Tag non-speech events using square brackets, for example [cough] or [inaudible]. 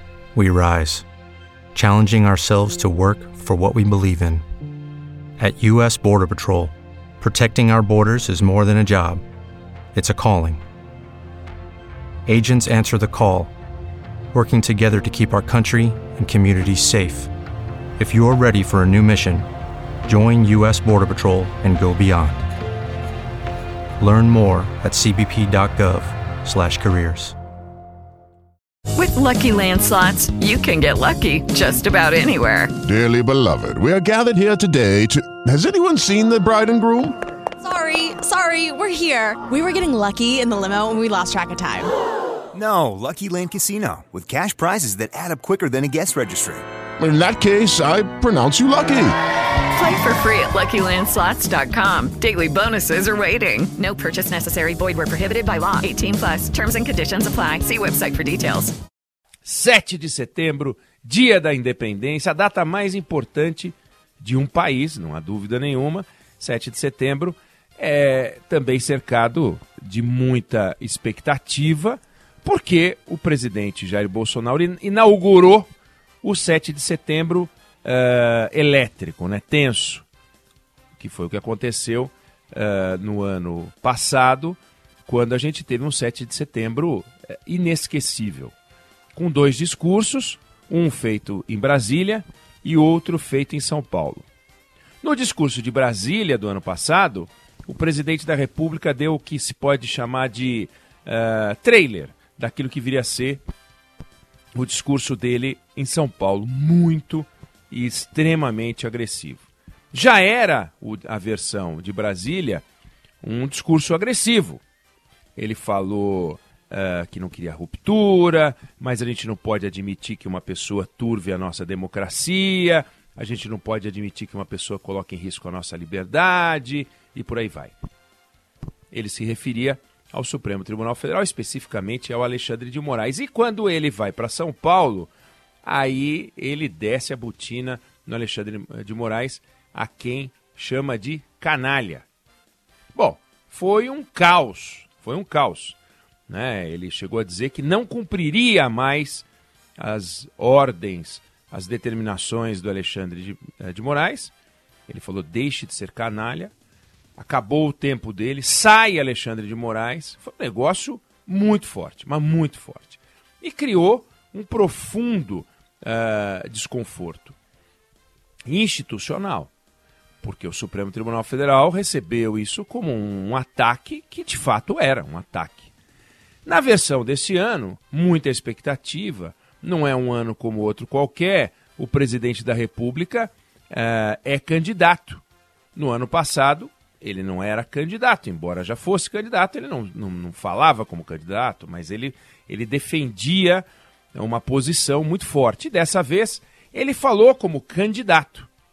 we rise, challenging ourselves to work for what we believe in. At U.S. Border Patrol, protecting our borders is more than a job, it's a calling. Agents answer the call, working together to keep our country and communities safe. If you are ready for a new mission, join U.S. Border Patrol and go beyond. Learn more at cbp.gov/careers. With Lucky Land slots, you can get lucky just about anywhere. Dearly beloved, we are gathered here today to. Has anyone seen the bride and groom? Sorry, sorry, we're here. We were getting lucky in the limo and we lost track of time. [gasps] No, Lucky Land Casino, with cash prizes that add up quicker than a guest registry. In that case, I pronounce you lucky. Play for free at LuckyLandSlots.com. Daily bonuses are waiting. No purchase necessary. Void where prohibited by law. 18 plus. Terms and conditions apply. See website for details. 7 de setembro, Dia da Independência, a data mais importante de um país, não há dúvida nenhuma. 7 de setembro é também cercado de muita expectativa, porque o presidente Jair Bolsonaro inaugurou o 7 de setembro uh, elétrico, né, tenso, que foi o que aconteceu uh, no ano passado, quando a gente teve um 7 de setembro uh, inesquecível, com dois discursos, um feito em Brasília e outro feito em São Paulo. No discurso de Brasília do ano passado, o presidente da República deu o que se pode chamar de trailer daquilo que viria a ser o discurso dele em São Paulo, muito e extremamente agressivo. Já era a versão de Brasília um discurso agressivo. Ele falou uh, que não queria ruptura, mas a gente não pode admitir que uma pessoa turve a nossa democracia, a gente não pode admitir que uma pessoa coloque em risco a nossa liberdade e por aí vai. Ele se referia ao Supremo Tribunal Federal, especificamente ao Alexandre de Moraes. E quando ele vai para São Paulo, aí ele desce a botina no Alexandre de Moraes, a quem chama de canalha. Bom, foi um caos, foi um caos. Né? Ele chegou a dizer que não cumpriria mais as ordens, as determinações do Alexandre de, eh, de Moraes. Ele falou: deixe de ser canalha, acabou o tempo dele, sai Alexandre de Moraes. Foi um negócio muito forte, mas muito forte. E criou um profundo uh, desconforto institucional, porque o Supremo Tribunal Federal recebeu isso como um ataque que de fato era um ataque. Na versão desse ano, muita expectativa, não é um ano como outro qualquer, o presidente da República uh, é candidato. No ano passado, ele não era candidato, embora já fosse candidato, ele não, não, não, falava como candidato, mas ele, ele defendia uma posição muito forte. E dessa vez, ele falou como candidato.